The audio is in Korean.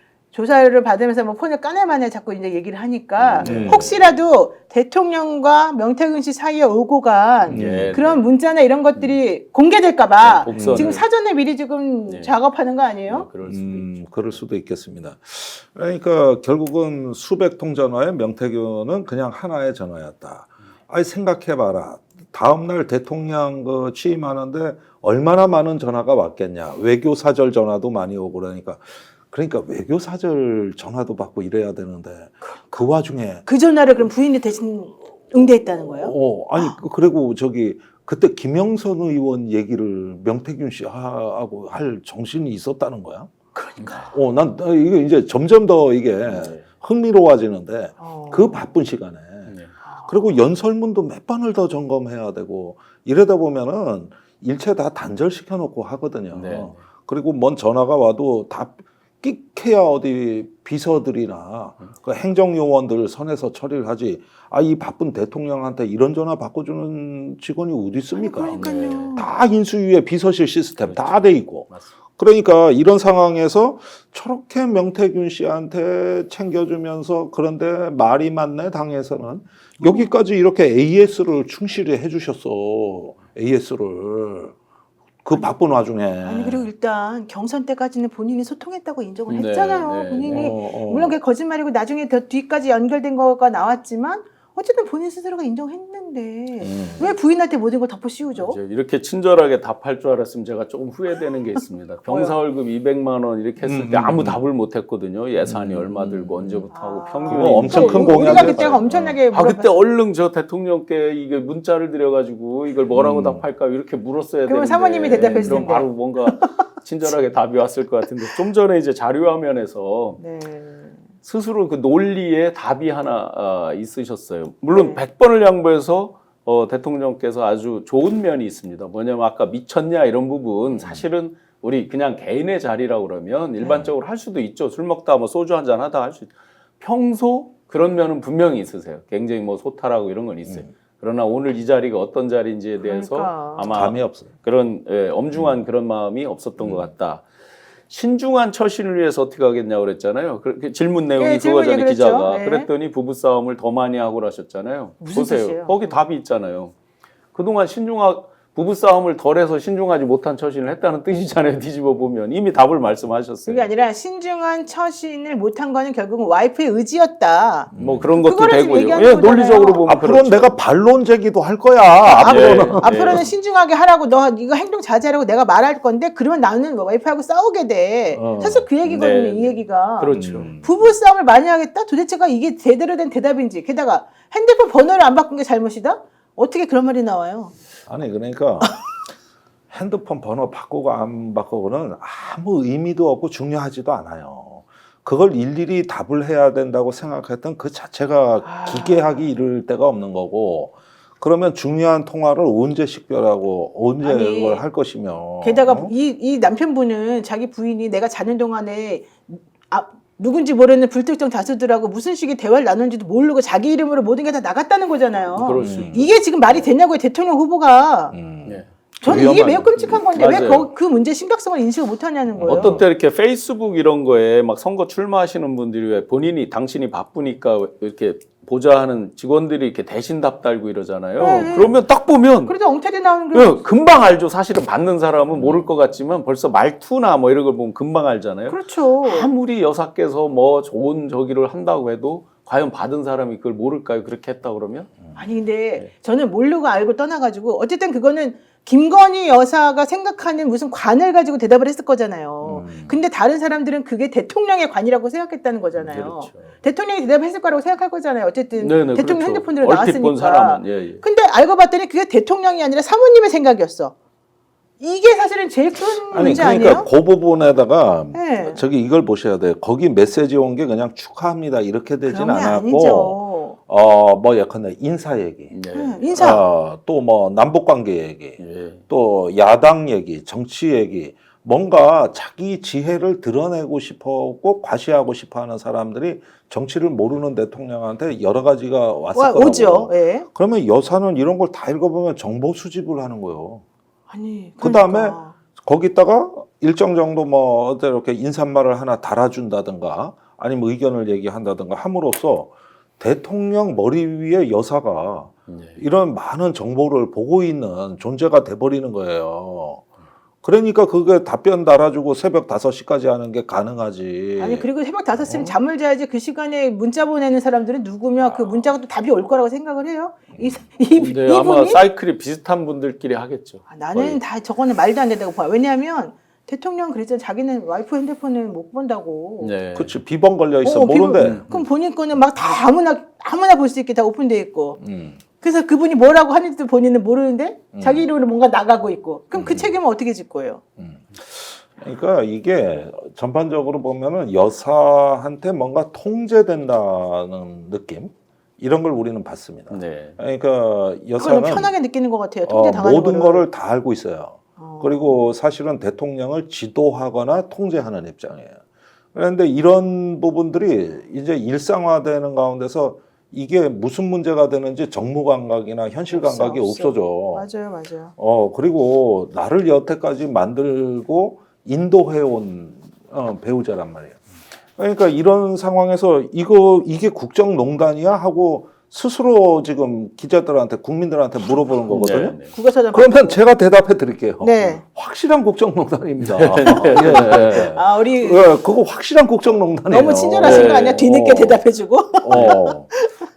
조사를 받으면서 뭐 폰을 까내만에 자꾸 이제 얘기를 하니까 네. 혹시라도 대통령과 명태균 씨 사이에 오고 간 네. 그런 문자나 이런 것들이 공개될까봐 네, 복선을. 지금 사전에 미리 지금 네. 작업하는 거 아니에요? 네, 그럴 수도 음, 있죠. 그럴 수도 있겠습니다. 그러니까 결국은 수백 통 전화에 명태균은 그냥 하나의 전화였다. 아니 생각해봐라. 다음 날 대통령 그 취임하는데 얼마나 많은 전화가 왔겠냐. 외교 사절 전화도 많이 오고 그러니까 그러니까 외교 사절 전화도 받고 이래야 되는데 그 와중에 그 전화를 그럼 부인이 대신 응대했다는 거예요? 어 아니 그- 그리고 저기 그때 김영선 의원 얘기를 명태균 씨 하고 할 정신이 있었다는 거야? 그러니까. 어, 난나 이게 이제 점점 더 이게 네. 흥미로워지는데 어. 그 바쁜 시간에 네. 그리고 연설문도 몇 번을 더 점검해야 되고 이러다 보면은 일체 다 단절시켜 놓고 하거든요. 네. 그리고 뭔 전화가 와도 다 끽해야 어디 비서들이나 그 행정요원들 선에서 처리를 하지. 아, 이 바쁜 대통령한테 이런 전화 바꿔주는 직원이 어디 있습니까? 그러니까요. 다 인수위에 비서실 시스템 다 돼 있고. 맞습니다. 그러니까 이런 상황에서 저렇게 명태균 씨한테 챙겨주면서 그런데 말이 맞네 당에서는 여기까지 이렇게 AS를 충실히 해주셨어 AS를 그 바쁜 와중에 아니 그리고 일단 경선 때까지는 본인이 소통했다고 인정을 네, 했잖아요. 네. 본인이 어, 어. 물론 그게 거짓말이고 나중에 더 뒤까지 연결된 거가 나왔지만 어쨌든 본인 스스로가 인정했는 했는데 음. 왜 부인한테 모든 걸 덮어 씌우죠? 이제 이렇게 친절하게 답할 줄 알았으면 제가 조금 후회되는 게 있습니다. 병사 월급 200만 원 이렇게 했을 음, 때 음, 아무 음. 답을 못 했거든요. 예산이 얼마 들고 언제부터 하고 아. 평균이 그거 엄청 큰 그러니까 공약이었어요. 우리가 그때가 엄청나게 아 그때. 얼른 저 대통령께 이게 문자를 드려가지고 이걸 뭐라고 음. 답할까 이렇게 물었어야 그러면 되는데 사모님이 대답했을 그럼 텐데. 바로 뭔가 친절하게 답이 왔을 것 같은데 좀 전에 이제 자료 화면에서 네. 스스로 그 논리에 답이 하나 아, 있으셨어요. 물론 네. 100번을 양보해서 어, 대통령께서 아주 좋은 면이 있습니다. 뭐냐면 아까 미쳤냐 이런 부분 사실은 우리 그냥 개인의 자리라고 그러면 일반적으로 할 수도 있죠. 술 먹다 뭐 소주 한 잔 하다 할 수 있죠. 평소 그런 면은 분명히 있으세요. 굉장히 뭐 소탈하고 이런 건 있어요. 그러나 오늘 이 자리가 어떤 자리인지에 대해서 그러니까. 아마 감이 없어요. 그런 예, 엄중한 그런 마음이 없었던 것 같다. 신중한 처신을 위해서 어떻게 하겠냐고 그랬잖아요. 그, 그 질문 내용이 예, 질문이 그거잖아요, 그랬죠. 기자가. 네. 그랬더니 부부싸움을 더 많이 하고 그러셨잖아요. 보세요. 뜻이에요? 거기 답이 있잖아요. 그동안 신중하, 부부싸움을 덜해서 신중하지 못한 처신을 했다는 뜻이잖아요. 뒤집어 보면. 이미 답을 말씀하셨어요. 그게 아니라 신중한 처신을 못한 거는 결국은 와이프의 의지였다. 뭐 그런 것도 그거를 지금 되고요. 얘기하는 예, 거잖아요. 논리적으로 보면 앞으로는 그렇죠. 내가 반론 제기도 할 거야. 예. 앞으로는. 앞으로는 예. 신중하게 하라고 너 이거 행동 자제하라고 내가 말할 건데 그러면 나는 와이프하고 싸우게 돼. 어. 사실 그 얘기거든요. 네, 이 네. 얘기가. 그렇죠. 음. 부부 싸움을 많이 하겠다. 도대체가 이게 제대로 된 대답인지. 게다가 핸드폰 번호를 안 바꾼 게 잘못이다. 어떻게 그런 말이 나와요? 아니 그러니까 핸드폰 번호 바꾸고 안 바꾸고는 아무 의미도 없고 중요하지도 않아요. 그걸 일일이 답을 해야 된다고 생각했던 그 자체가 아. 기괴하기 이를 데가 없는 거고 그러면 중요한 통화를 언제 식별하고 언제 아니, 그걸 할 것이며 게다가 어? 이, 이 남편분은 자기 부인이 내가 자는 동안에 아, 누군지 모르는 불특정 다수들하고 무슨 식의 대화를 나눈지도 모르고 자기 이름으로 모든 게 다 나갔다는 거잖아요. 그럴 수 음. 있죠. 이게 지금 말이 되냐고요, 대통령 후보가. 음. 예. 저는 이게 위험한 매우 끔찍한 건데 왜 맞아요. 그 문제 심각성을 인식을 못하냐는 거예요. 어떤 때 이렇게 페이스북 이런 거에 막 선거 출마하시는 분들이 왜 본인이 당신이 바쁘니까 이렇게 보좌하는 직원들이 이렇게 대신 답 달고 이러잖아요. 네. 그러면 딱 보면 그래도 엉터리 나오는 게 예, 금방 알죠. 사실은 받는 사람은 모를 것 같지만 벌써 말투나 뭐 이런 걸 보면 금방 알잖아요. 그렇죠. 아무리 여사께서 뭐 좋은 저기를 한다고 해도 과연 받은 사람이 그걸 모를까요? 그렇게 했다 그러면? 아니 근데 네. 저는 모르고 알고 떠나가지고 어쨌든 그거는 김건희 여사가 생각하는 무슨 관을 가지고 대답을 했을 거잖아요. 음. 근데 다른 사람들은 그게 대통령의 관이라고 생각했다는 거잖아요. 그렇죠. 대통령이 대답했을 거라고 생각할 거잖아요. 어쨌든 네네, 대통령 그렇죠. 핸드폰으로 얼핏 본 나왔으니까. 사람은 예, 예. 근데 알고 봤더니 그게 대통령이 아니라 사모님의 생각이었어. 이게 사실은 제일 큰 아니 문제 그러니까 아니에요? 그 부분에다가 네. 저기 이걸 보셔야 돼요. 거기 메시지 온 게 그냥 축하합니다 이렇게 되진 그런 게 않았고 아니죠. 어 뭐 예컨대 인사 얘기, 예. 네, 인사. 어, 또 뭐 남북 관계 얘기, 예. 또 야당 얘기, 정치 얘기, 뭔가 자기 지혜를 드러내고 싶어고 과시하고 싶어하는 사람들이 정치를 모르는 대통령한테 여러 가지가 왔을 와, 거라고. 오죠. 예. 그러면 여사는 이런 걸 다 읽어보면 정보 수집을 하는 거예요. 아니. 그 다음에 그러니까. 거기다가 일정 정도 뭐 어때 이렇게 인사말을 하나 달아준다든가 아니면 의견을 얘기한다든가 함으로써 대통령 머리 위에 여사가 예. 이런 많은 정보를 보고 있는 존재가 돼버리는 거예요. 그러니까 그게 답변 달아주고 새벽 5시까지 하는 게 가능하지. 아니 그리고 새벽 5시면 어? 잠을 자야지 그 시간에 문자 보내는 사람들은 누구며 그 문자가 또 답이 올 거라고 생각을 해요? 이, 이, 근데 아마 이분이 사이클이 비슷한 분들끼리 하겠죠. 아, 나는 거의. 다 저거는 말도 안 된다고 봐요. 왜냐하면 대통령 그랬잖아. 자기는 와이프 핸드폰을 못 본다고. 네. 그치 비번 걸려 있어 어, 모른대. 비번- 그럼 본인 거는 막 다 아무나 아무나 볼 수 있게 다 오픈돼 있고. 음. 그래서 그분이 뭐라고 하는지도 본인은 모르는데 자기 이름으로 뭔가 나가고 있고. 그럼 음. 그 책임은 어떻게 질 거예요? 그러니까 이게 전반적으로 보면은 여사한테 뭔가 통제된다는 느낌 이런 걸 우리는 받습니다. 네. 그러니까 여사는 편하게 느끼는 것 같아요. 어, 통제 당하는 모든 거를 다 알고 있어요. 어. 그리고 사실은 대통령을 지도하거나 통제하는 입장이에요. 그런데 이런 부분들이 이제 일상화되는 가운데서 이게 무슨 문제가 되는지 정무 감각이나 현실 없어, 감각이 없어. 없어져. 맞아요, 맞아요. 어 그리고 나를 여태까지 만들고 인도해온 어, 배우자란 말이에요. 그러니까 이런 상황에서 이거 이게 국정농단이야 하고 스스로 지금 기자들한테 국민들한테 물어보는 거거든요. 네, 네. 국가사전. 그러면 제가 대답해 드릴게요. 네. 확실한 국정농단입니다. 예. 아 우리 예, 그거 확실한 국정농단이에요. 너무 친절하신 거 아니야? 뒤늦게 어. 대답해주고. 어.